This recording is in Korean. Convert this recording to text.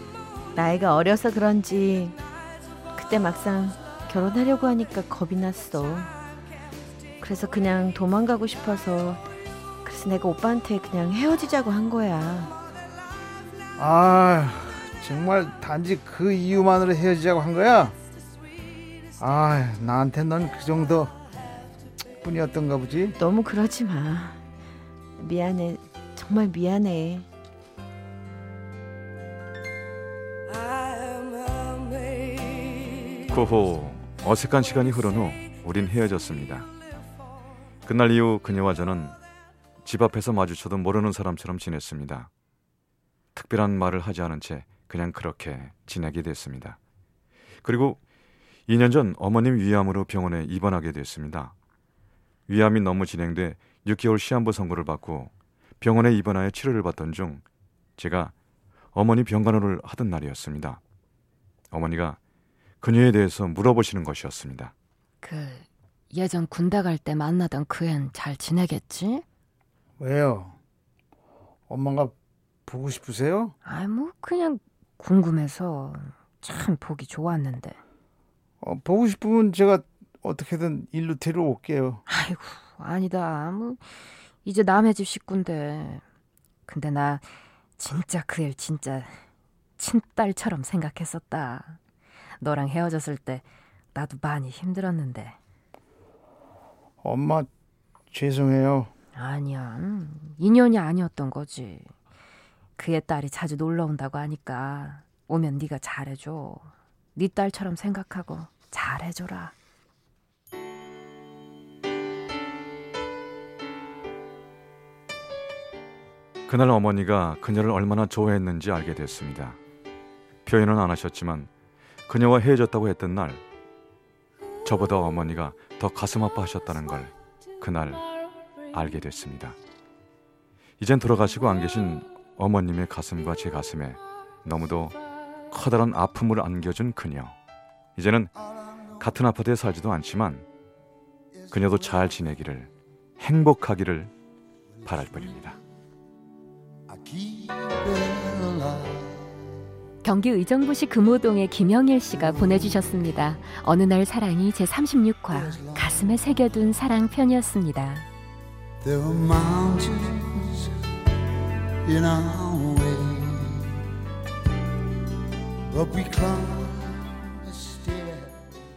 나이가 어려서 그런지 그때 막상 결혼하려고 하니까 겁이 났어. 그래서 그냥 도망가고 싶어서 그래서 내가 오빠한테 그냥 헤어지자고 한 거야. 아 정말 단지 그 이유만으로 헤어지자고 한 거야? 아 나한테 넌 그 정도 뿐이었던가 보지 너무 그러지 마. 미안해. 정말 미안해. 그 후 어색한 시간이 흐른 후 우린 헤어졌습니다. 그날 이후 그녀와 저는 집 앞에서 마주쳐도 모르는 사람처럼 지냈습니다. 특별한 말을 하지 않은 채 그냥 그렇게 지내게 됐습니다. 그리고 2년 전 어머님 위암으로 병원에 입원하게 됐습니다. 위암이 너무 진행돼 6개월 시한부 선고를 받고 병원에 입원하여 치료를 받던 중 제가 어머니 병간호를 하던 날이었습니다. 어머니가 그녀에 대해서 물어보시는 것이었습니다. 그 예전 군대 갈 때 만나던 그앤잘 지내겠지? 왜요? 엄마가 보고 싶으세요? 아이 뭐 그냥 궁금해서 참 보기 좋았는데. 어, 보고 싶으면 제가 어떻게든 일로 데려올게요. 아이고 아니다. 뭐 이제 남의 집 식구인데. 근데 나 진짜 그애 진짜 친딸처럼 생각했었다. 너랑 헤어졌을 때 나도 많이 힘들었는데. 엄마 죄송해요. 아니야. 음, 인연이 아니었던 거지. 그의 딸이 자주 놀러 온다고 하니까 오면 네가 잘해줘. 네 딸처럼 생각하고 잘해줘라. 그날 어머니가 그녀를 얼마나 좋아했는지 알게 됐습니다. 표현은 안 하셨지만 그녀와 헤어졌다고 했던 날 저보다 어머니가 더 가슴 아파하셨다는 걸 그날 알게 됐습니다. 이젠 돌아가시고 안 계신 어머님의 가슴과 제 가슴에 너무도 커다란 아픔을 안겨준 그녀. 이제는 같은 아파트에 살지도 않지만 그녀도 잘 지내기를 행복하기를 바랄 뿐입니다. 경기 의정부시 금호동의 김영일 씨가 보내주셨습니다. 어느 날 사랑이 제 36화 가슴에 새겨둔 사랑 편이었습니다. There are mountains in our way, but we climb